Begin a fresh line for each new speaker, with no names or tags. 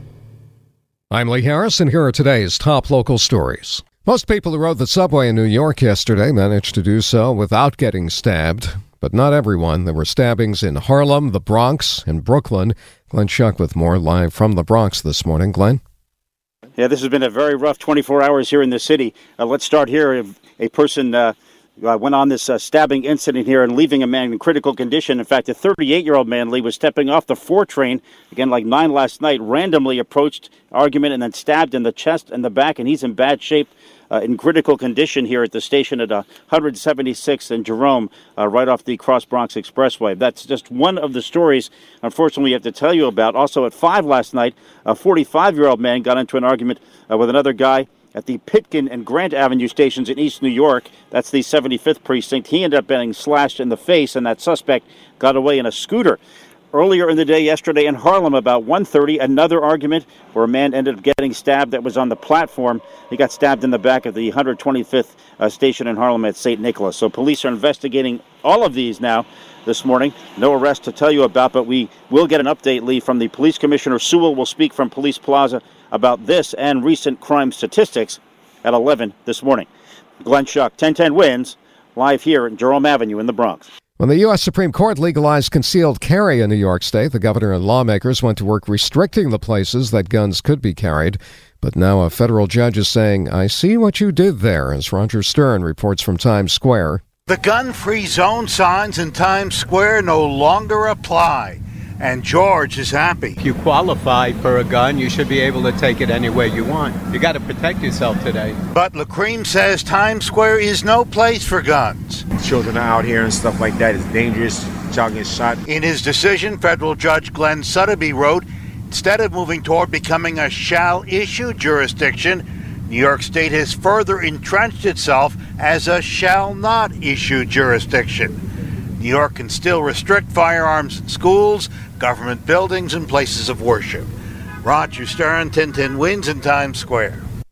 I'm Lee Harris, and here are today's top local stories. Most people who rode the subway in New York yesterday managed to do so without getting stabbed, but not everyone. There were stabbings in Harlem, the Bronx, and Brooklyn. Glenn Schuck with more live from the Bronx this morning. Glenn?
Yeah, this has been a very rough 24 hours here in the city. Uh, let's start here. A person uh, uh, went on this uh, stabbing incident here and leaving a man in critical condition. In fact, a 38 year old man, Lee, was stepping off the 4 train, again, like 9 last night, randomly approached argument and then stabbed in the chest and the back, and he's in bad shape. Uh, in critical condition here at the station at 176 and Jerome, uh, right off the Cross Bronx Expressway. That's just one of the stories, unfortunately, we have to tell you about. Also, at 5 last night, a 45 year old man got into an argument uh, with another guy at the Pitkin and Grant Avenue stations in East New York. That's the 75th precinct. He ended up getting slashed in the face, and that suspect got away in a scooter. Earlier in the day yesterday in Harlem, about 1:30, another argument where a man ended up getting stabbed that was on the platform. He got stabbed in the back of the 125th uh, station in Harlem at St. Nicholas. So police are investigating all of these now this morning. No arrest to tell you about, but we will get an update, Lee, from the police commissioner. Sewell will speak from Police Plaza about this and recent crime statistics at 11 this morning. Glenn Schuck, 1010 wins, live here at Jerome Avenue in the Bronx.
When the U.S. Supreme Court legalized concealed carry in New York State, the governor and lawmakers went to work restricting the places that guns could be carried. But now a federal judge is saying, I see what you did there, as Roger Stern reports from Times Square.
The gun free zone signs in Times Square no longer apply and George is happy.
If you qualify for a gun, you should be able to take it anywhere you want. You got to protect yourself today.
But Lacream says Times Square is no place for guns.
Children are out here and stuff like that. It's dangerous. Child gets shot.
In his decision, federal judge Glenn Suddaby wrote, instead of moving toward becoming a shall issue jurisdiction, New York State has further entrenched itself as a shall not issue jurisdiction. New York can still restrict firearms in schools, government buildings, and places of worship. Roger Stern, 1010 Wins in Times Square.